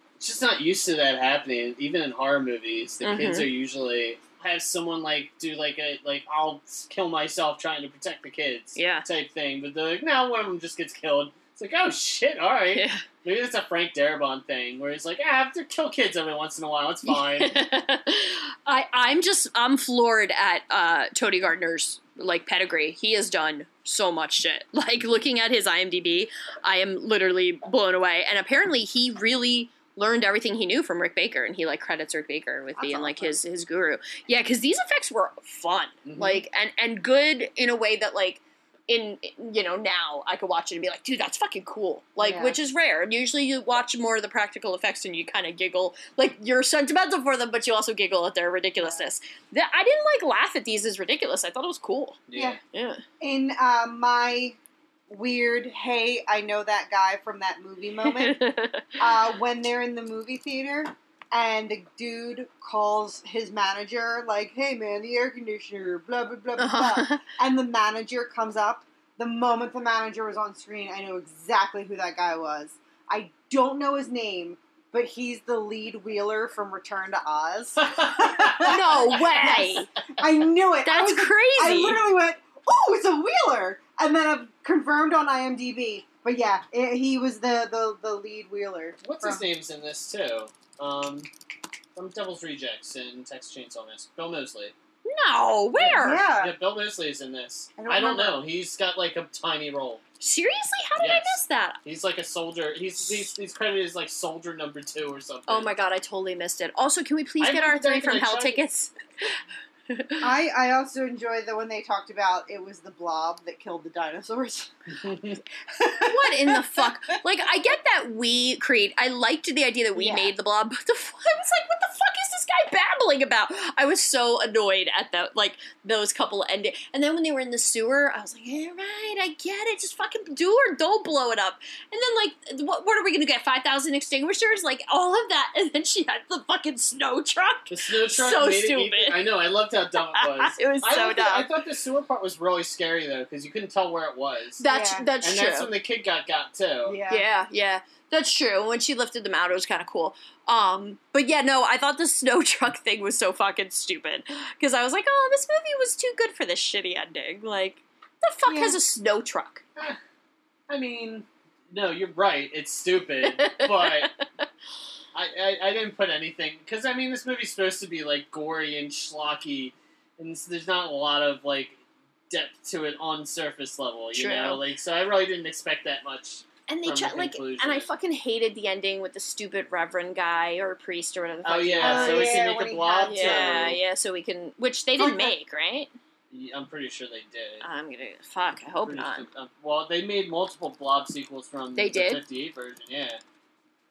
It's just not used to that happening. Even in horror movies, the kids Mhm. are usually have someone like do like a like I'll kill myself trying to protect the kids. Yeah. Type thing, but they're like, no, one of them just gets killed. It's like, oh shit, all right. yeah. Maybe that's a Frank Darabont thing where he's like, ah, I have to kill kids every once in a while. It's fine. I I'm just I'm floored at uh Tony Gardner's like pedigree. He has done so much shit. Like looking at his IMDb, I am literally blown away. And apparently, he really learned everything he knew from Rick Baker, and he like credits Rick Baker with That's being like awesome. his his guru. Yeah, because these effects were fun, Mhm. like and and good in a way that like. In you know now, I could watch it and be like, "Dude, that's fucking cool!" Like, Yeah. which is rare. And usually, you watch more of the practical effects and you kind of giggle like you're sentimental for them, but you also giggle at their ridiculousness. That I didn't like laugh at these as ridiculous. I thought it was cool. Yeah, In uh, my weird, hey, I know that guy from that movie moment, uh, when they're in the movie theater and the dude calls his manager, like, hey man, the air conditioner, blah, blah, blah, blah, blah. Uh-huh. And the manager comes up. The moment the manager was on screen, I know exactly who that guy was. I don't know his name, but he's the lead wheeler from Return to Oz. no way. I knew it. I That's was crazy. I literally went, "Oh, it's a Wheeler," and then I've confirmed on IMDb. But yeah, i he was the, the the lead Wheeler. What's from- his name's in this too? Um, from Devil's Rejects and Texas Chainsaw Massacre, Bill Mosley. no, where? Yeah, Yeah, Bill Mosley is in this. I don't I don't remember. know. He's got like a tiny role. Seriously, how did Yes. I miss that? He's like a soldier. He's he's, he's credited as like soldier number two or something. Oh my god, I totally missed it. Also, can we please I get our wouldn't three think from that hell Chucky- tickets? I, I also enjoyed the when they talked about it was the blob that killed the dinosaurs. What in the fuck? Like, I get that we create. I liked the idea that we Yeah. made the blob, but the fu- I was like, what the fuck is this guy babbling about? I was so annoyed at the like those couple ending. And then when they were in the sewer, I was like, all right, I get it. Just fucking do or don't blow it up. And then like, what, what are we gonna get? Five thousand extinguishers? Like all of that. And then she had the fucking snow truck. The snow truck So made it stupid. even- I know. I loved how dumb it was. it was I, so loved dumb. it- I thought the sewer part was really scary though because you couldn't tell where it was. that's Yeah. that's and true. that's when the kid got got too. Yeah. Yeah, yeah. That's true. When she lifted them out, it was kind of cool. Um, but yeah, no, I thought the snow truck thing was so fucking stupid because I was like, oh, this movie was too good for this shitty ending. Like, the fuck Yeah. has a snow truck? I mean, no, you're right. It's stupid, but I, I I didn't put anything because I mean this movie's supposed to be like gory and schlocky, and s- there's not a lot of like depth to it on surface level. You True. know, like so I really didn't expect that much. And they From try the like, and I conclusion. fucking hated the ending with the stupid reverend guy or priest or whatever. The Oh fuck he yeah, was. Oh, so we yeah, uh, can when make a he blob had- too. yeah, yeah. So we can, which they didn't Fuck. make, right? Yeah, I'm pretty sure they did. I'm gonna fuck. I hope Pretty not. sure- uh, well, they made multiple Blob sequels from They the did? 58 version. Yeah,